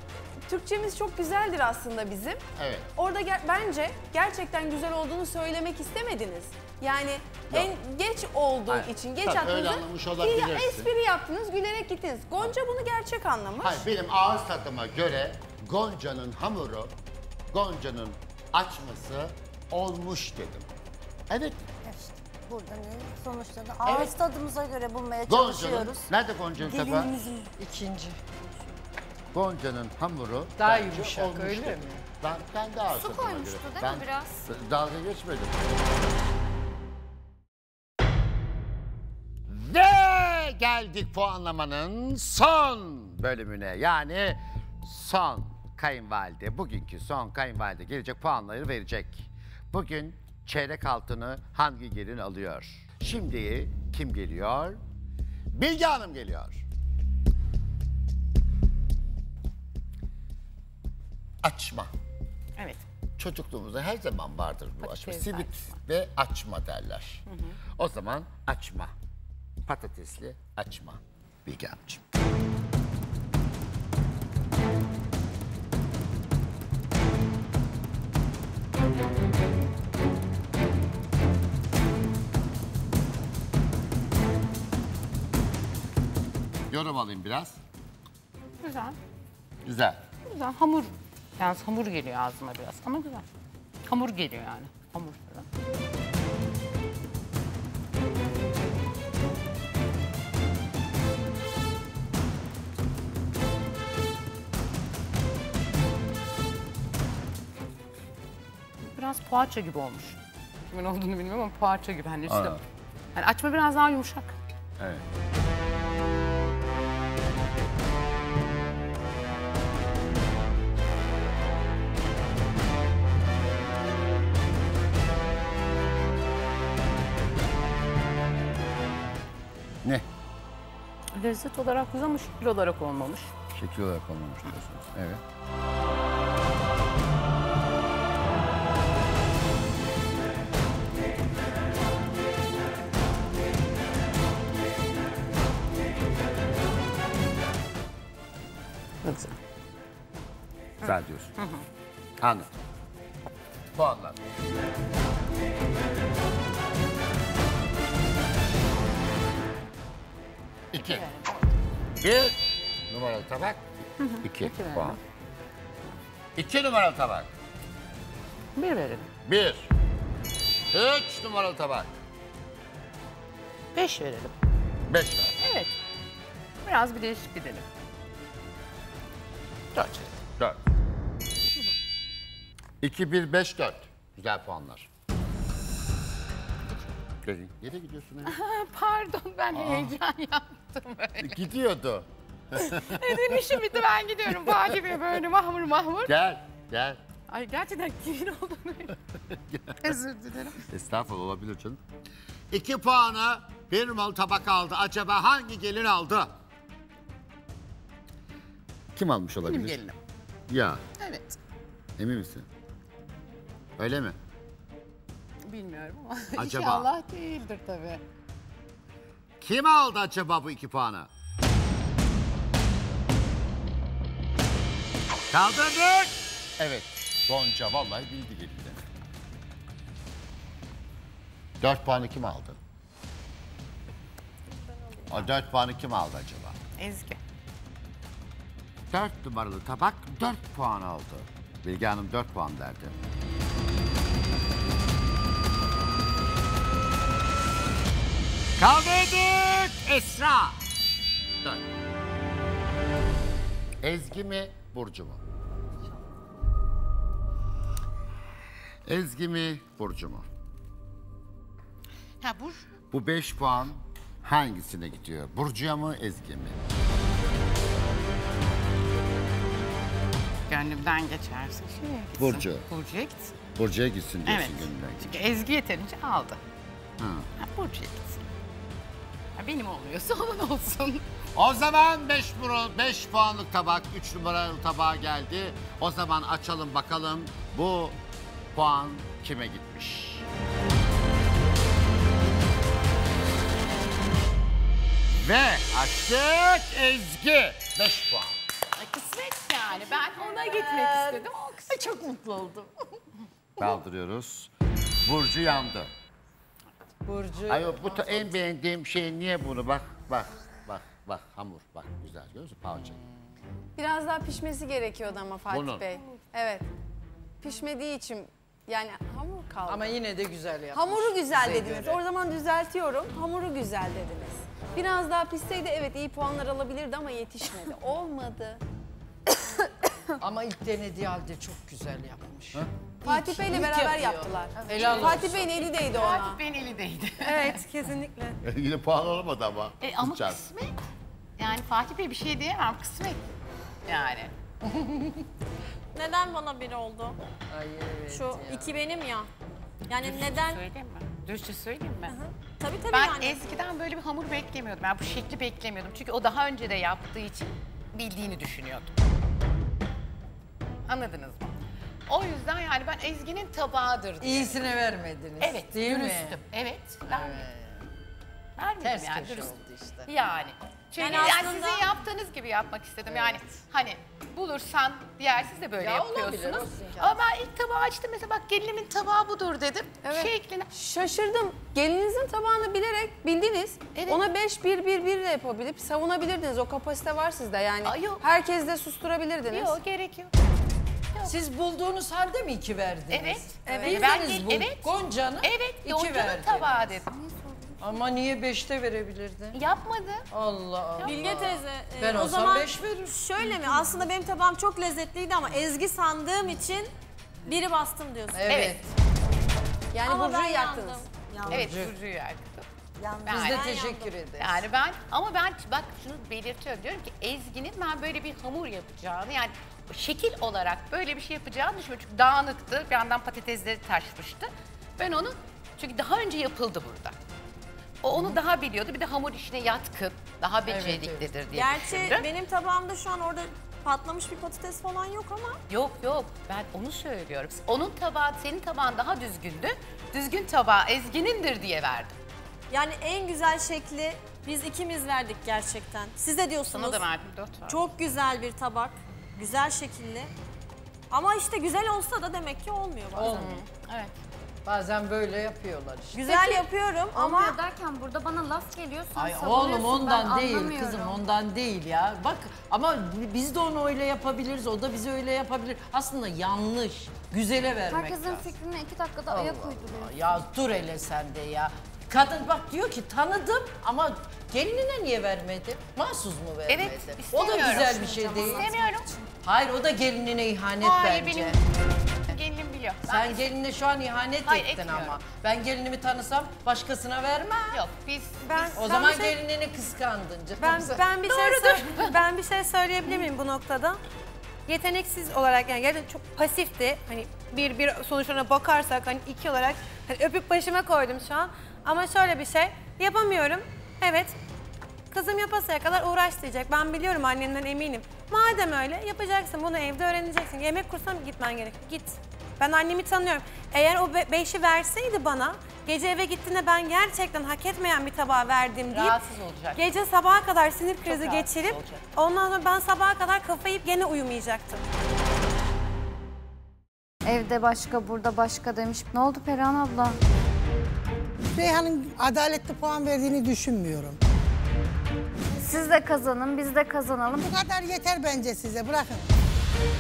Türkçemiz çok güzeldir aslında bizim. Evet. Orada ger- bence gerçekten güzel olduğunu söylemek istemediniz. Yani en geç olduğu Hayır, için geç tabii öyle aklınıza anlamış bir olabilirsin. espri yaptınız, gülerek gittiniz. Gonca bunu gerçek anlamış. Hayır benim ağız tadıma göre Gonca'nın hamuru, Gonca'nın açması olmuş dedim. Evet. İşte burada ne? Sonuçta da ağız Evet. tadımıza göre bulmaya Gonca'nın, çalışıyoruz. nerede Gonca'nın tabağı? Gelinimizin İkinci. Gonca'nın hamuru Daha bence yumuşak, olmuş öyle dedim. mi? Ben kendi ağız Su tadıma koymuştu göre. değil mi ben biraz? dalga geçmedim. Geldik puanlamanın son bölümüne. Yani son kayınvalide, bugünkü son kayınvalide gelecek puanları verecek. Bugün çeyrek altını hangi gelin alıyor? Şimdi kim geliyor? Bilge Hanım geliyor. Açma. Evet. Çocukluğumuzda her zaman vardır bu açma. Simit açma. ve açma derler. O zaman açma. Patatesli açma. Bilge Hanımcığım. Yorum alayım biraz. Güzel. Güzel. Güzel. Hamur. Yani hamur geliyor ağzıma biraz ama güzel. Hamur geliyor yani. Hamur falan. Biraz poğaça gibi olmuş. Kimin olduğunu bilmiyorum ama poğaça gibi. Hani üstü. Aa. Hani açma biraz daha yumuşak. Evet. Ne? Lezzet olarak güzel ama şekil olarak olmamış. Şekil olarak olmamış diyorsunuz. Evet. güzel diyorsun. Hı hı. Anladım. Puanlar. İki. Bir numaralı tabak. Hı hı. İki, İki puan. İki numaralı tabak. Bir verin. Bir. Üç numaralı tabak. Beş verelim. Beş verelim. Evet. Biraz bir değişik gidelim. Dört. Dört. İki, bir, beş, dört. Güzel puanlar. Gelin. Nereye gidiyorsun ya? Pardon ben heyecan yaptım böyle. Gidiyordu. Benim işim bitti ben gidiyorum. Fatih Bey böyle mahmur mahmur. Gel, gel. Ay gerçekten kimin olduğunu Özür dilerim. Estağfurullah olabilir canım. İki puanı bir numaralı tabak aldı. Acaba hangi gelin aldı? Kim almış olabilir? Benim gelinim. Ya, Evet. emin misin? Öyle mi? Bilmiyorum ama Acaba? inşallah değildir tabii. Kim aldı acaba bu iki puanı? Kaldırdık. Evet. Gonca vallahi bildi geldi. Dört puanı kim aldı? O dört puanı kim aldı acaba? Ezgi. Dört numaralı tabak dört puan aldı. Bilge Hanım dört puan verdi. Kaldırdık Esra. Dön. Ezgi mi Burcu mu? Ezgi mi Burcu mu? Ha bu Bu beş puan hangisine gidiyor? Burcu'ya mı Ezgi mi? gönlümden geçerse şeye gitsin. Burcu. Burcu'ya gitsin. Burcu'ya gitsin diyorsun Evet. gönlünden. Çünkü Ezgi yeterince aldı. Ha. Ha, Burcu'ya gitsin. Benim olmuyorsa onun olsun. O zaman 5 5 puanlık tabak 3 numaralı tabağa geldi. O zaman açalım bakalım bu puan kime gitmiş? Ve açtık Ezgi 5 puan. Ay, kısmet yani. Ben ona gitmek istedim. O kısmet. Çok mutlu oldum. Kaldırıyoruz. Burcu yandı. Burcu. Ay bu ta- en beğendiğim şey niye bunu bak bak bak bak hamur bak güzel görüyor musun parça. Biraz daha pişmesi gerekiyordu ama Fatih Bunun. Bey. Evet. Pişmediği için yani hamur kaldı. Ama yine de güzel yapmış. Hamuru güzel Bize dediniz. göre. O zaman düzeltiyorum. Hamuru güzel dediniz. Biraz daha pişseydi evet iyi puanlar alabilirdi ama yetişmedi. Olmadı. Ama ilk denediği halde çok güzel yapmış. Fatih Bey'le beraber yapıyor. yaptılar. Helal Fatih olsun. Bey'in eli değdi ona. Fatih Bey'in eli değdi. Evet kesinlikle. Yine puan alamadı ama. E, ama kızcağız. kısmet. Yani Fatih Bey bir şey diyemem. Kısmet. Yani. Neden bana bir oldu? Ay evet Şu ya. iki benim ya. Yani Dürüstçe neden? Söyleyeyim mi? Dürüstçe söyleyeyim mi? Tabii tabii Ben yani. eskiden böyle bir hamur beklemiyordum. Yani bu şekli beklemiyordum. Çünkü o daha önce de yaptığı için bildiğini düşünüyordum. Anladınız mı? O yüzden yani ben Ezgi'nin tabağıdır diye. İyisine vermediniz. Evet, değil mi? dürüstüm. Evet, ben vermedim Ters yani dürüst. oldu işte. Yani. Çünkü Yani yani, aslında- sizin yaptığınız gibi yapmak istedim. Yani hani bulursan diğer siz de böyle Ya yapıyorsunuz. Ama ben ilk tabağı açtım mesela bak gelinimin tabağı budur dedim. Evet. Şekline. Şaşırdım. Gelinizin tabağını bilerek bildiniz. Evet. Ona 5 1 1 1 de yapabilip savunabilirdiniz. O kapasite var sizde yani. Aa, yok. Herkes de susturabilirdiniz. Yok gerek yok. Siz bulduğunuz halde mi iki verdiniz? Evet. Evet. Ben Bildiniz gel- bu. evet. Gonca'nın Evet, iki Yonca'nın verdiniz. tabağı dedim. Ama niye beşte verebilirdin? Yapmadı. Allah Allah. Bilge teyze e, Ben o zaman beş veririm. şöyle mi? Aslında benim tabağım çok lezzetliydi ama Ezgi sandığım için biri bastım diyorsun. Evet. Evet. Yani Ama ben Burcu'yu yaktınız. yandım. Evet Burcu'yu yaktım. Biz de Ben teşekkür ederiz. Yani ben ama ben bak şunu belirtiyorum diyorum ki Ezgi'nin ben böyle bir hamur yapacağını yani şekil olarak böyle bir şey yapacağını düşünmüyorum. Çünkü dağınıktı bir yandan patatesleri taşmıştı. Ben onu çünkü daha önce yapıldı burada. O onu daha biliyordu bir de hamur işine yatkın daha beceriklidir diye Gerçi düşündüm. benim tabağımda şu an orada patlamış bir patates falan yok ama Yok yok ben onu söylüyorum. Onun tabağı senin tabağın daha düzgündü. Düzgün tabağı Ezgi'nindir diye verdim. yani en güzel şekli biz ikimiz verdik gerçekten. Siz de diyorsunuz. Sana da verdim dört var. Çok güzel bir tabak. Güzel şekilli. Ama işte güzel olsa da demek ki olmuyor bazen. Olmuyor. Evet. Bazen böyle yapıyorlar işte. Güzel yapıyorum ama Olmuyor derken burada bana laf geliyor. sen Ay oğlum ondan değil kızım ondan değil ya. Bak ama biz de onu öyle yapabiliriz. O da bizi öyle yapabilir. Aslında yanlış. Güzele vermek Herkesin lazım. fikrine iki dakikada ayak uyduruyor. Ya dur hele sen de ya. Kadın bak diyor ki tanıdım ama gelinine niye vermedi? Mahsus mu vermedi? Evet, O da istemiyorum. güzel bir şey değil. İstemiyorum. Hayır o da gelinine ihanet Hayır bence. benim gelinim biliyor. Sen gelinine şu an ihanet Hayır, ettin etmiyorum. ama. Ben gelinimi tanısam başkasına vermem. Yok biz Ben, O ben zaman bir şey- gelinini kıskandın canım. Ben, ben bir şey sö- ben bir şey söyleyebilir miyim bu noktada? Yeteneksiz olarak yani gerçekten çok pasifti. Hani bir bir sonuçlarına bakarsak hani iki olarak hani öpüp başıma koydum şu an. Ama şöyle bir şey yapamıyorum. Evet. Kızım yapasaya kadar uğraş diyecek. Ben biliyorum annemden eminim. Madem öyle yapacaksın bunu evde öğreneceksin. Yemek kursuna mı gitmen gerek? Git. Ben annemi tanıyorum. Eğer o be- beşi verseydi bana gece eve gittiğinde ben gerçekten hak etmeyen bir tabağa verdim deyip Rahatsız olacak. Gece sabaha kadar sinir krizi rahatsız geçirip olacak. ondan sonra ben sabaha kadar kafayı yiyip gene uyumayacaktım. Evde başka, burada başka demiş. Ne oldu Perihan abla? Reyhan'ın adaletli puan verdiğini düşünmüyorum. Siz de kazanın, biz de kazanalım. Bu kadar yeter bence size bırakın.